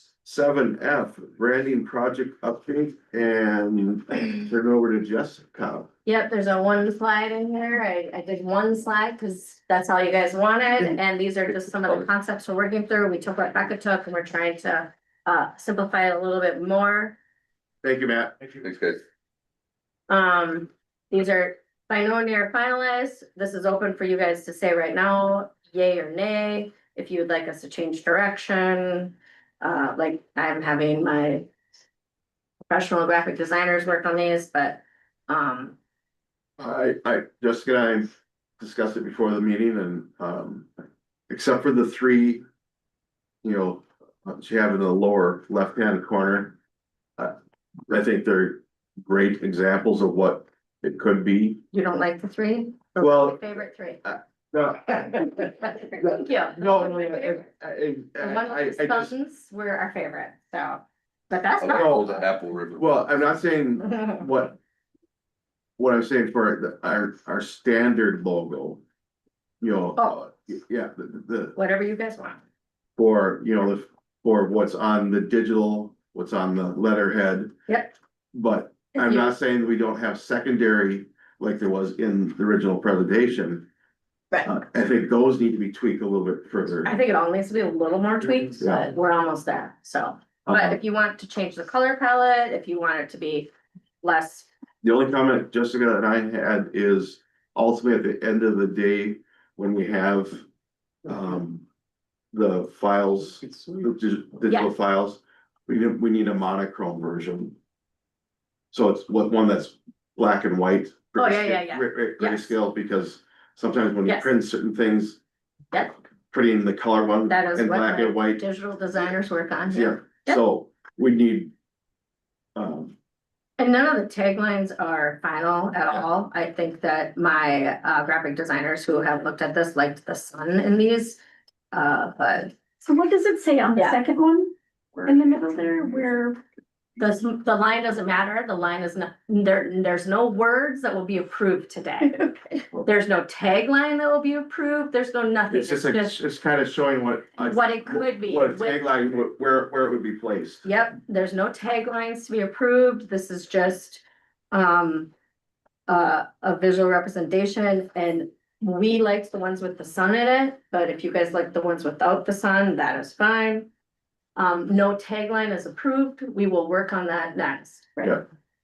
seven F, branding project update and turn it over to Jessica. Yep, there's a one slide in here. I, I did one slide because that's all you guys wanted, and these are just some of the concepts we're working through. We took what Becca took and we're trying to uh, simplify it a little bit more. Thank you, Matt. Thanks, guys. Um, these are by no near finalists. This is open for you guys to say right now, yay or nay, if you would like us to change direction. Uh, like I'm having my professional graphic designers work on these, but um, I, I, Jessica and I discussed it before the meeting and, um, except for the three. You know, uh, she had in the lower left-hand corner. Uh, I think they're great examples of what it could be. you don't like the three? Well, Favorite three. no, Thank you. no, no, yeah, I, I, The one I, with I the just, sons were our favorite, so, but that's Oh, not. that was an Apple River. well, I'm not saying what. What I'm saying for the- our, our standard logo. You know, uh, yeah, the, the, Whatever you guys want. For, you know, the- for what's on the digital, what's on the letterhead. Yep. But If I'm you- not saying that we don't have secondary like there was in the original presentation. Right. Uh, I think those need to be tweaked a little bit further. I think it all needs to be a little more tweaked, Yeah. but we're almost there, so. But Uh, if you want to change the color palette, if you want it to be less, The only comment Jessica and I had is ultimately at the end of the day, when we have Oh, um the files, the dig- digital files, we need, we need a monochrome version. So it's what, one that's black and white. Oh, yeah, yeah, yeah. gray- gray- Yes. Grayscale, because sometimes when you Yes. print certain things. Yep. Putting the color one That is in what black my and white, digital designers work on yeah, here. Yep. so we need. Um, And none of the taglines are final at all. I think that my uh graphic designers who have looked at this liked the sun in these. Uh, but So what does it say on the Yeah. second one? In the middle there, where, The, s- the line doesn't matter, the line is not, there, there's no words that will be approved today. There's no tagline that will be approved, there's no nothing, it's it's just, like- just it's kind of showing what. I- what it could be. What a with- tagline, wh- where, where it would be placed. Yep, there's no taglines to be approved, this is just, um. Uh, a visual representation and we liked the ones with the sun in it, but if you guys like the ones without the sun, that is fine. Um, no tagline is approved, we will work on that next, Yeah. right?